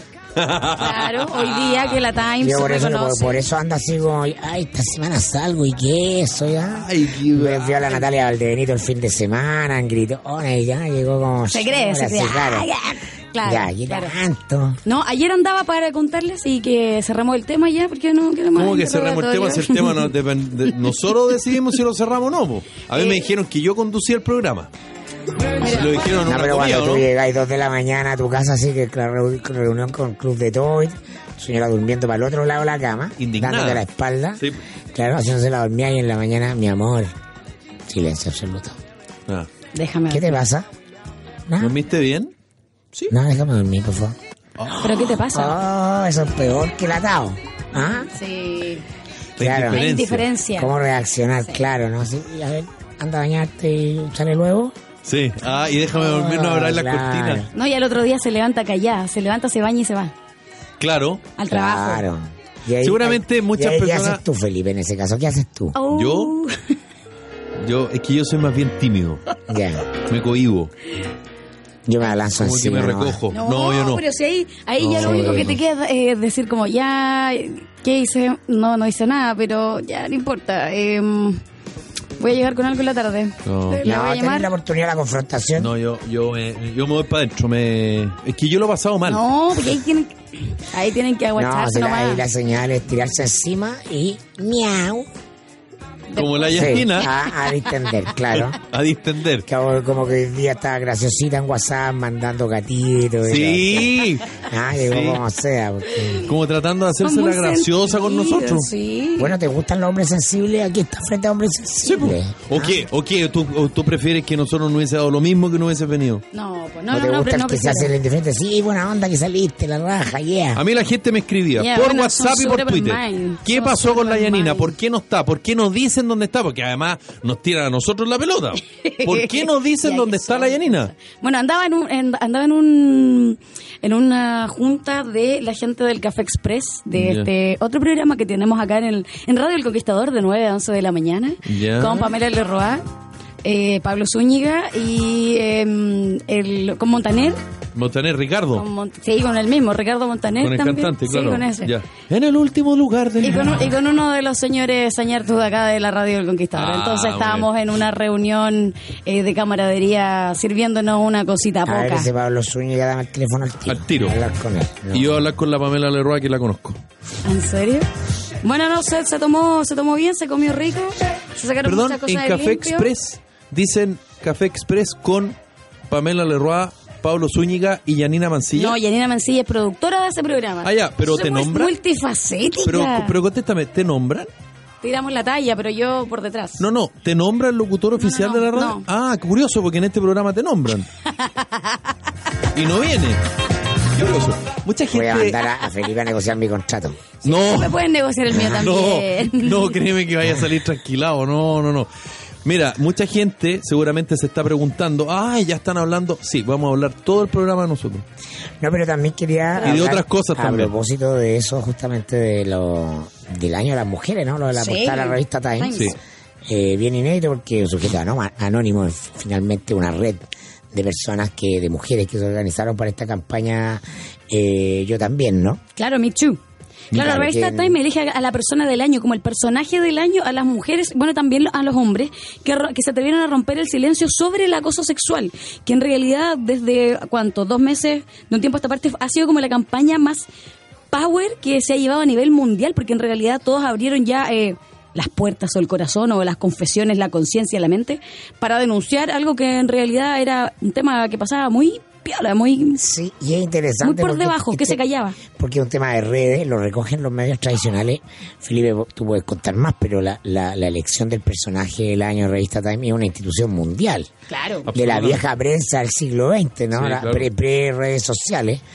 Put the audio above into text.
Claro, hoy día que la Times Yo por se eso, no- por, reconoce. por eso ando así como, ay, esta semana salgo y qué eso ya. Ay, qué Me fui a la Natalia Valdebenito el fin de semana, en gritones y ya, llegó como... Se cree, sola, se cree. así, claro. Ah, ya. Claro, Ya, y claro. tanto. No, ayer andaba para contarles y que cerramos el tema ya, porque no queremos... ¿Cómo que cerramos el tema? Si el tema no interrogatorio. depende- de- nosotros decidimos si lo cerramos o no. po. A mí me Eh. dijeron que yo conducía el programa. Se lo dijeron en No, una pero comida, cuando ¿o tú no? llegáis dos de la mañana a tu casa, así que la reu- reunión con Club de Toy, señora durmiendo para el otro lado de la cama, Indignada. dándote la espalda. Sí. Claro, haciéndose la dormía y en la mañana, mi amor, silencio absoluto. Ah. Déjame ¿Qué ver. te pasa? Nada, ¿Dormiste bien? Sí. no, déjame dormir, por favor. ¿Pero qué te pasa? Oh, eso es peor que el atado. ¿Ah? Sí. La Claro. indiferencia. Hay indiferencia. ¿Cómo reaccionar? Claro, ¿no? Así, a ver, anda a bañarte y sale luego. Sí. Ah, y déjame dormir, no abrir la Claro. cortina. No, y al otro día se levanta callada, se levanta, se baña y se va Claro. al trabajo. Claro. Y ahí- Seguramente y ahí, muchas personas- ¿Qué haces tú, Felipe, en ese caso? ¿Qué haces tú? Oh. Yo- Yo, es que yo soy más bien tímido. Oh. Ya. Me cohibo. Yo me lanzo Como que encima me nomás. recojo. No, yo no. pero si ahí, ahí ya No. lo único que te queda eh, es decir como, ya, eh, ¿qué hice? No, no hice nada, pero ya, no importa. eh, voy a llegar con algo en la tarde. No. La No, voy a tenés la llamar. oportunidad de la confrontación. No, yo, yo, me, yo me voy para adentro. Me... Es que yo lo he pasado mal. No, porque ahí tienen, que- ahí tienen que No, aguacharse si la- nomás. ahí la señal es tirarse encima y miau. Como la Sí, Yasmina. a, a distender, claro. A distender. Que ahora como que hoy día está graciosita en WhatsApp mandando gatitos. y Sí. todo. Ah, llegó Sí. como sea. porque- Como tratando de Son hacerse la muy graciosa con sentidos, nosotros. Sí. Bueno, ¿te gustan los hombres sensibles? Aquí está frente a hombres Sí, pues. sensibles. ¿O Ah, qué? ¿O qué? ¿Tú, o tú prefieres que nosotros no hubiese dado lo mismo que no hubiese venido? No, pues no, ¿No no, te no, gusta pero el no, que se hace prefiero. el indiferente? Sí, buena onda que saliste, la raja, yeah. A mí la gente me escribía Ya, por bueno, WhatsApp son y por super Twitter. mal. ¿Qué Son pasó con la super Yanina? mal. ¿Por qué no está? ¿Por qué nos dicen dónde está? Porque además nos tiran a nosotros la pelota. ¿Por qué nos dicen Ya, dónde que está son. la Yanina? Bueno, andaba en, un, en- andaba en un en una junta de la gente del Café Express, de Ya. este otro programa que tenemos acá en, el, en Radio El Conquistador de 9 a 11 de la mañana, Ya. con Pamela Leroy, eh, Pablo Zúñiga y eh, el, con Montaner. Montaner Ricardo. Con Mont- sí, con el mismo, Ricardo Montaner Oh. con el también. cantante, Sí, claro. con ese. Ya. En el último lugar del Y con, un- mundo. y con uno de los señores Sañartu de acá de la Radio del Conquistador. Ah, Entonces muy estábamos en una reunión eh, de camaradería sirviéndonos una cosita A ver, poca. ese Pablo Zúñiga dame el teléfono al tiro. Al tiro. A hablar con él. No. Y yo voy a hablar con la Pamela Leroy, que la conozco. ¿En serio? Bueno, no, se, se tomó se tomó bien, se comió rico, se sacaron Perdón, muchas en cosas de Café limpio. Express dicen Café Express con Pamela Leroy, Pablo Zúñiga y Yanina Mancilla. No, Yanina Mancilla es productora de ese programa. Ah, ya, pero Somos ¿te nombran? multifacética. pero, pero contéstame, ¿te nombran? Tiramos la talla, pero yo por detrás. No, no, te nombra el locutor oficial no, de la radio. no. Ah, qué curioso, porque en este programa te nombran. y no viene. Qué curioso. Mucha Voy a gente. mandar a, a Felipe a negociar mi contrato. No, Me pueden negociar el mío también. no, no, créeme que vaya a salir tranquilado. No, no, no. Mira, mucha gente seguramente se está preguntando, ay, ya están hablando. Sí, vamos a hablar todo el programa nosotros. No, pero también quería. Y de otras cosas a también. propósito de eso, justamente de lo, del año de las mujeres, ¿no? Lo de la Sí. portada de la revista Times. Sí. Eh, bien inédito porque un sujeto anoma- anónimo es finalmente una red de personas que de mujeres que se organizaron para esta campaña eh, yo también no Claro, Michu. Claro, la Claro, revista que- Time elige a la persona del año como el personaje del año a las mujeres, bueno, también a los hombres, que, ro- que se atrevieron a romper el silencio sobre el acoso sexual, que en realidad desde, ¿cuánto? Dos meses, de un tiempo a esta parte, ha sido como la campaña más power que se ha llevado a nivel mundial, porque en realidad todos abrieron ya... eh, las puertas o el corazón o las confesiones, la conciencia, la mente, para denunciar algo que en realidad era un tema que pasaba muy piola, muy Sí, y es interesante. Muy por porque- este debajo, que se callaba. Porque es un tema de redes, lo recogen los medios tradicionales. Felipe, vos- tú puedes contar más, pero la, la, la elección del personaje del año de Revista Time es una institución mundial. Claro. De la Absolutamente. vieja prensa del siglo XX, ¿no? Sí, La claro. pre, pre- redes sociales.